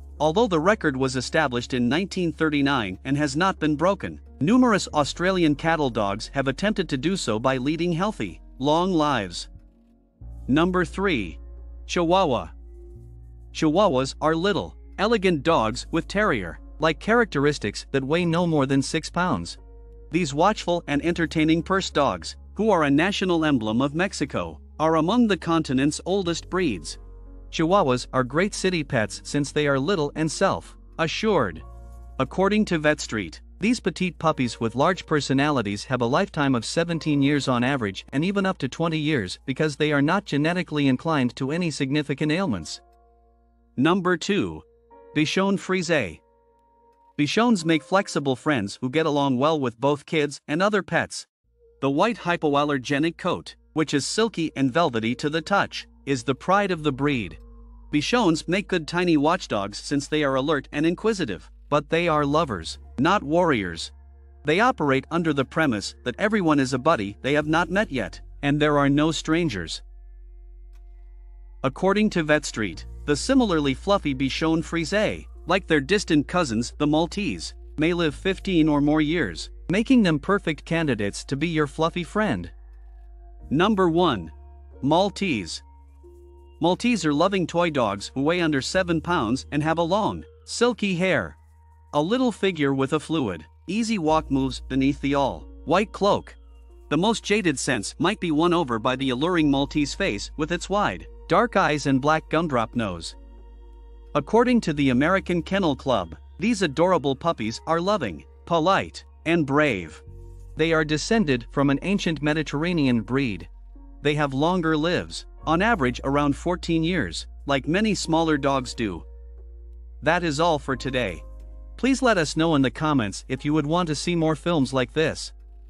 Although the record was established in 1939 and has not been broken, numerous Australian cattle dogs have attempted to do so by leading healthy, long lives. Number 3. Chihuahua. Chihuahuas are little, elegant dogs with terrier like characteristics that weigh no more than 6 pounds. These watchful and entertaining purse dogs, who are a national emblem of Mexico, are among the continent's oldest breeds. Chihuahuas are great city pets since they are little and self assured. According to VetStreet, these petite puppies with large personalities have a lifetime of 17 years on average and even up to 20 years because they are not genetically inclined to any significant ailments. Number 2. Bichon Frise. Bichons make flexible friends who get along well with both kids and other pets. The white hypoallergenic coat, which is silky and velvety to the touch, is the pride of the breed. Bichons make good tiny watchdogs since they are alert and inquisitive, but they are lovers, not warriors. They operate under the premise that everyone is a buddy they have not met yet, and there are no strangers. According to VetStreet, the similarly fluffy Bichon Frise like their distant cousins, the Maltese, may live 15 or more years, making them perfect candidates to be your fluffy friend. Number 1. Maltese. Maltese are loving toy dogs who weigh under 7 pounds and have a long, silky hair. A little figure with a fluid, easy walk moves beneath the all white cloak. The most jaded sense might be won over by the alluring Maltese face with its wide, dark eyes and black gumdrop nose. According to the American Kennel Club, these adorable puppies are loving, polite, and brave. They are descended from an ancient Mediterranean breed. They have longer lives, on average around 14 years, like many smaller dogs do. That is all for today. Please let us know in the comments if you would want to see more films like this.